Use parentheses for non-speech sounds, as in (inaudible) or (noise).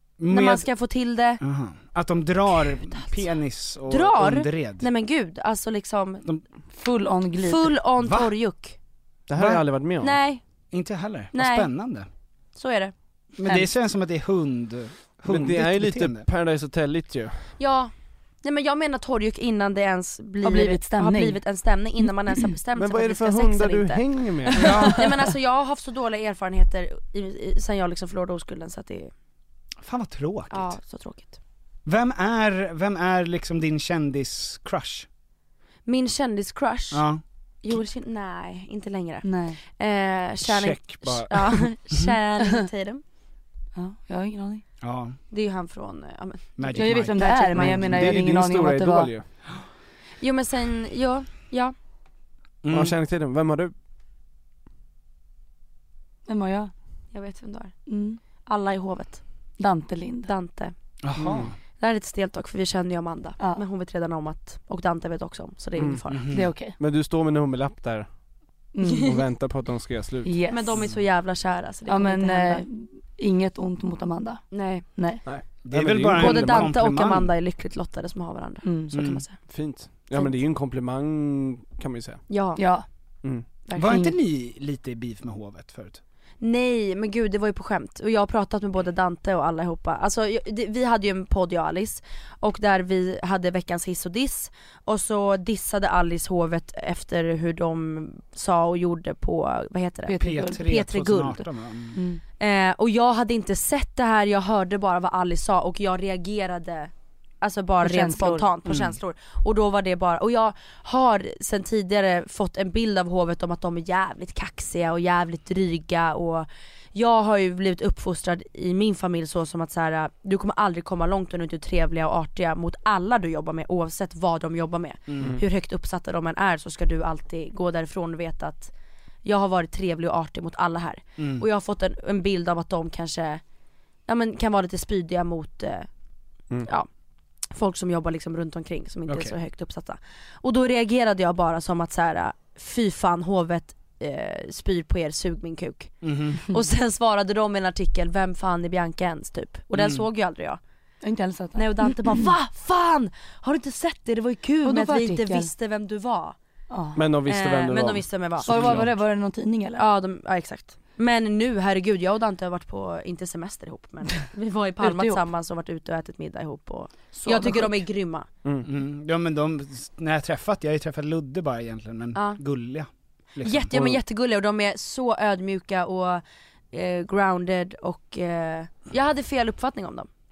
när Med- man ska få till det. Aha. Att de drar penis och Drar? underred. Nej men gud, alltså liksom Full on glid. full on Va? torrjuck. Det här har Va? jag aldrig varit med om. Nej, Inte jag heller. Nej. Vad spännande. så är det. Men det känns som att det är hund Men det är ju lite beteende. Paradise Hotel-igt ju. Ja, nej men jag menar torrjuk innan det ens blivit, blivit stämning. har blivit en stämning innan man ens har bestämt Men sig vad att är vi det ska för ha sex hundar eller du inte. hänger med? Nej men alltså jag har haft så dåliga erfarenheter i, i, sen jag liksom förlorade oskulden så att det är, Fan vad tråkigt. ja så tråkigt. Vem är, vem är liksom din kändis-crush? Min kändiscrush, Ja. Joel Kin- nej inte längre. Nej. Eh, Channing, Check (laughs) bara. (laughs) Ja, Channing Tatum. Ja, jag har ingen aning. Ja. Det är ju han från, eh, ja, men, Magic Jag vet Mike. vem det är men jag Mike. menar jag Det är har ju ingen din aning om stora att det idol var... ju. jo men sen, ja, ja. Mm. Ja, känner till den. Vem har du? Vem var jag? Jag vet vem du är. Mm. Alla i hovet. Dante Lind. Dante. Jaha. Mm. Det här är lite stelt dock för vi känner ju Amanda. Ja. Mm-hmm. Men hon vet redan om att, och Dante vet också om. Så det är ingen Mm, fara. mhm. Det är okej. Men du står med en hummerlapp där Mm. (laughs) och väntar på att de ska göra slut. Yes. Men de är så jävla kära så det ja kommer men inte hända. eh, inget ont mot Amanda. Nej. Nej. Nej. Det är Nej, men väl ju bara en Både komplimang. Dante och Amanda är lyckligt lottade som har varandra. Mm. Så kan Mm. man säga. Fint. Ja men det är ju en komplimang kan man ju säga. Ja, Ja. Mm. Var verkligen. inte ni lite i beef med hovet förut? Nej men gud det var ju på skämt och jag har pratat med både Dante och allihopa. Alltså jag- det, vi hade ju en podd jag och Alice och där vi hade veckans hiss och diss och så dissade Alice hovet efter hur de sa och gjorde på, vad heter det? P3 Guld. P3 Guld. 2018 va? Mm. Mm. Eh, och jag hade inte sett det här, jag hörde bara vad Alice sa och jag reagerade Alltså bara rent På känslor. Mm. spontant på känslor. Och då var det bara, och jag har sen tidigare fått en bild av hovet om att de är jävligt kaxiga och jävligt dryga och jag har ju blivit uppfostrad i min familj så som att så här, du kommer aldrig komma långt om du inte är trevliga och artiga mot alla du jobbar med oavsett vad de jobbar med. Mm. Hur högt uppsatta de än är så ska du alltid gå därifrån och veta att jag har varit trevlig och artig mot alla här. Och jag har fått en, en bild av att de kanske ja, men kan vara lite spydiga mot eh, ja, folk som jobbar liksom runt omkring som inte Okej. är så högt uppsatta. Och då reagerade jag bara som att så här, fy fan hovet eh, spyr på er, sug min kuk. (laughs) Och sen svarade de i en artikel, vem fan är Bianca ens typ? Och den såg ju aldrig jag. Jag har inte heller sett den. Nej och Dante bara va fan? Har du inte sett det? Det var ju kul Vadå med för att vi inte artikel? visste vem du var. Ja. Men de visste Eh, vem du men var. de visste vem jag var. Var, var, var, det, var det någon tidning eller? Ja, de, ja exakt. Men nu herregud, jag och Dante har varit på, inte semester ihop (laughs) men vi var i Palma Ute ihop. tillsammans och varit ute och ätit middag ihop och Så jag tycker de är avundsjuk. grymma. Mm. Ja men de, när jag träffat, jag har ju träffat Ludde bara egentligen men Ja. gulliga. liksom. Jätte, ja, men jättegulliga och de är så ödmjuka och eh, grounded och eh, jag hade fel uppfattning om dem